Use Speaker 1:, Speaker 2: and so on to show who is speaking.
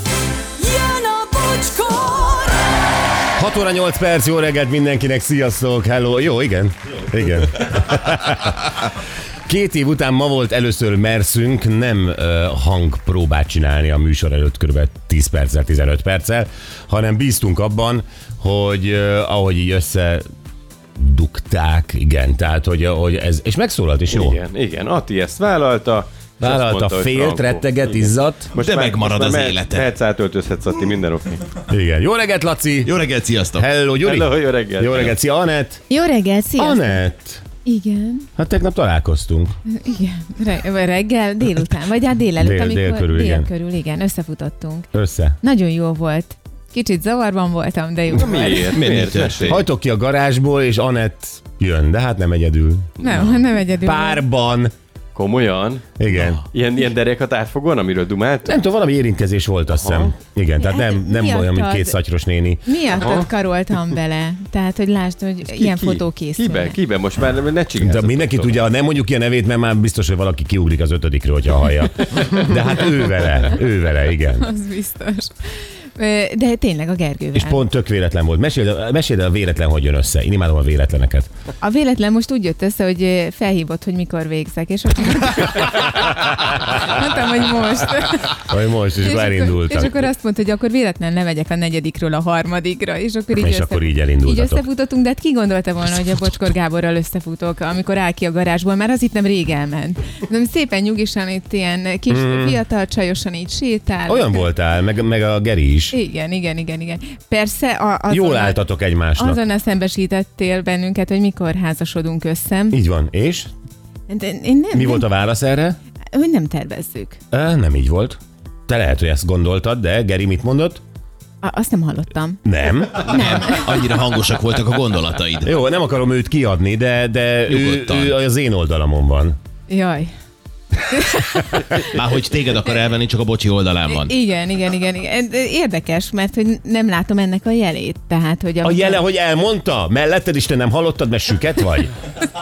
Speaker 1: Jön a bocskor!
Speaker 2: 6 óra 8 perc, jó reggelt mindenkinek, sziasztok, hello, jó, igen, igen. Két év után ma volt először merszünk nem ö, hangpróbát csinálni a műsor előtt kb. 10 perccel, 15 perccel, hanem bíztunk abban, hogy ö, ahogy így össze dugták, igen, tehát hogy, hogy ez, és megszólalt, és jó.
Speaker 3: Igen, igen, Ati ezt vállalta. és azt
Speaker 2: Vállalta,
Speaker 3: mondta, hogy
Speaker 2: félt,
Speaker 3: Franco.
Speaker 2: retteget,
Speaker 3: Igen.
Speaker 2: izzadt.
Speaker 3: Most
Speaker 4: De megmarad
Speaker 3: most
Speaker 4: az
Speaker 3: mehet-
Speaker 4: élete.
Speaker 3: Mehetsz átöltözhetsz, Ati, minden oké.
Speaker 2: Igen, jó reggelt, Laci!
Speaker 4: Jó reggelt, sziasztok!
Speaker 2: Hello, Gyuri!
Speaker 3: Hello, jó reggelt!
Speaker 2: Jó reggelt, szia, Anett!
Speaker 5: Jó reggel, sziasztok!
Speaker 2: Anett!
Speaker 5: Igen,
Speaker 2: Hát tegnap találkoztunk.
Speaker 5: igen. Re- vagy reggel, délután, vagy hát délelőtt,
Speaker 2: Dél-
Speaker 5: amikor
Speaker 2: dél körül,
Speaker 5: dél
Speaker 2: igen.
Speaker 5: körül, igen, összefutottunk.
Speaker 2: Össze.
Speaker 5: Nagyon jó volt. Kicsit zavarban voltam, de jó
Speaker 3: Na,
Speaker 5: volt.
Speaker 3: Miért? Miért?
Speaker 4: nincs?
Speaker 3: Mesélj.
Speaker 2: Hajtok ki a garázsból, és Anett jön, de hát nem egyedül.
Speaker 5: Nem, nem egyedül.
Speaker 2: Párban.
Speaker 3: Komolyan?
Speaker 2: Igen.
Speaker 5: Ah.
Speaker 3: Ilyen, ilyen derekat átfogóan, amiről dumáltunk?
Speaker 2: Nem tudom, valami érintkezés volt, azt hiszem. Igen, tehát nem, nem
Speaker 5: Hát, miattad-
Speaker 2: olyan, mint két szatyros néni.
Speaker 5: Miattad karoltam bele? Tehát, hogy lásd, hogy ilyen fotó
Speaker 3: Kibe,
Speaker 5: készülnek.
Speaker 3: kibe, most már nem- ne
Speaker 2: De
Speaker 3: csinálsz.
Speaker 2: mindenki tudja, nem mondjuk ki a nevét, mert már biztos, hogy valaki kiugrik az ötödikről, hogyha hallja. De hát ő vele, ő vele, igen.
Speaker 5: Az biztos. Ö, De tényleg a Gergővel.
Speaker 2: És pont tök véletlen volt. Meséld, meséld el a véletlen, hogy jön össze. Én imádom a véletleneket.
Speaker 5: A véletlen most úgy jött össze, hogy ö, felhívott, hogy mikor végzek, és akkor mondtam, hogy most.
Speaker 2: Vagy most is
Speaker 5: akkor-
Speaker 2: elindultak.
Speaker 5: És akkor azt mondta, hogy akkor véletlen ne megyek a negyedikről a harmadikra, és akkor így,
Speaker 2: És
Speaker 5: össze,
Speaker 2: akkor így
Speaker 5: így
Speaker 2: elindultatok.
Speaker 5: összefutottunk, de hát ki gondolta volna, hogy a Bocskor Gáborral összefutok, amikor áll ki a garázsból, már az itt nem rég elment. Nem szépen nyugisan itt ilyen kis fiatal csajosan így sétál.
Speaker 2: Hmm. Olyan voltál, meg, meg a Geri is.
Speaker 5: Igen, igen, igen, igen. Persze a, azon,
Speaker 2: Jól álltatok egymásnak.
Speaker 5: azonnal szembesítettél bennünket, hogy mikor házasodunk össze.
Speaker 2: Így van. És?
Speaker 5: De én nem,
Speaker 2: Mi
Speaker 5: nem,
Speaker 2: volt a válasz erre?
Speaker 5: Hogy nem tervezzük.
Speaker 2: Ö, Nem így volt. Te lehet, hogy ezt gondoltad, de Geri mit mondott?
Speaker 5: A- Azt nem hallottam.
Speaker 2: Nem.
Speaker 4: Annyira hangosak voltak a gondolataid.
Speaker 2: Jó, nem akarom őt kiadni, de, de ő,
Speaker 4: Nyugodtan.
Speaker 2: ő, az én oldalamon van.
Speaker 5: Jaj.
Speaker 4: Már hogy téged akar elvenni, csak a bocsi oldalán van.
Speaker 5: Igen, igen, igen, igen. Érdekes, mert hogy nem látom ennek a jelét. Tehát, hogy
Speaker 2: A jele, hogy elmondta? Melletted is te nem hallottad, mert süket vagy?